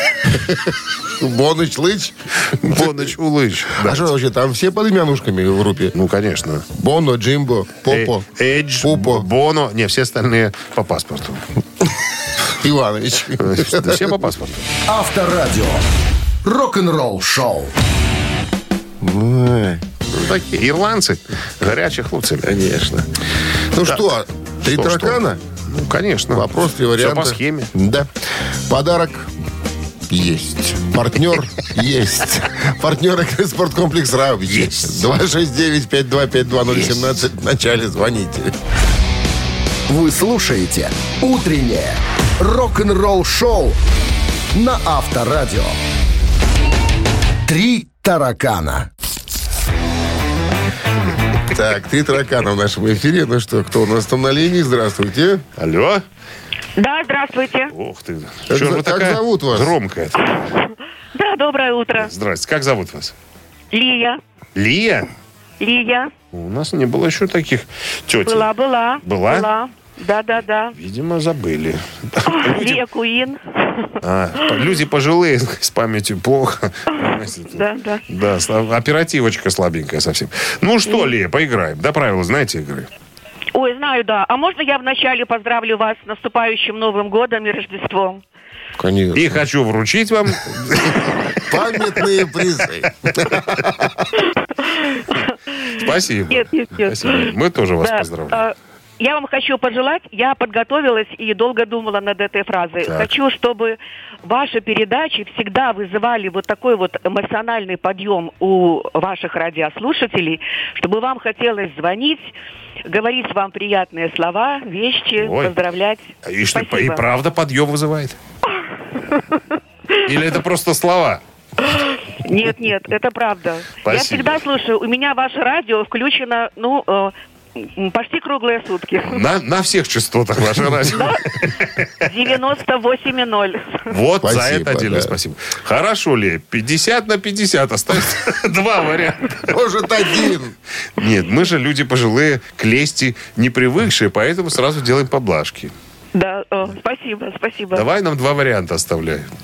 Ну, Боныч, лыч. Боныч, улыч. А что вообще, там все под имянушками в группе? Ну, конечно. Боно, Джимбо, Попо, Э- Эдж, Пупо. Боно. Не, все остальные по паспорту. Иванович. Все по паспорту. Авторадио. Рок-н-ролл шоу. Ну, Такие ирландцы, горячие хлопцы. Конечно. Ну что, три Что, что? таракана? Ну, конечно. Вопрос, три Всё варианта. по схеме. Да. Подарок есть. Партнер есть. Партнер игры спорткомплекс «Рау» есть. 269-525-2017. Вначале звоните. Вы слушаете «Утреннее рок-н-ролл-шоу» на Авторадио. «Три таракана». Так, три таракана в нашем эфире. Ну что, кто у нас там на линии? Здравствуйте. Алло. Да, здравствуйте. Ох ты. Как Чё за- вы как такая зовут вас? Громкая. Да, доброе утро. Здрасте. Как зовут вас? Лия. Лия? Лия. У нас не было еще таких тетей. Была, была. Была? Была. Да, да, да. Видимо, забыли. Люди, Лия Куин. а, по- люди пожилые с памятью плохо. Да, да. Да, слаб- оперативочка слабенькая совсем. Ну что, Лия, поиграем. Да, правила знаете игры? Ой, знаю, да. А можно я вначале поздравлю вас с наступающим Новым годом и Рождеством? Конечно. И хочу вручить вам... Памятные призы. Спасибо. Нет, нет, нет. Спасибо. Мы тоже вас Да, поздравляем. э, Я вам хочу пожелать, я подготовилась и долго думала над этой фразой. Так. Хочу, чтобы ваши передачи всегда вызывали вот такой вот эмоциональный подъем у ваших радиослушателей, чтобы вам хотелось звонить, говорить вам приятные слова, вещи, Ой. А поздравлять. И что, и А, Спасибо. правда подъем вызывает? Или это просто слова? Нет, нет, это правда. Я Спасибо. всегда слушаю, у меня ваше радио включено, ну, э, м, почти круглые сутки. На, на всех частотах ваше радио. 98,0. Вот за Спасибо, это отдельное да. спасибо. Хорошо, Лия, 50 на 50. Остается два варианта. Может, один. Нет, мы же люди пожилые, к лести не привыкшие, поэтому сразу делаем поблажки. Да, э, спасибо, спасибо. Давай нам два варианта оставляй.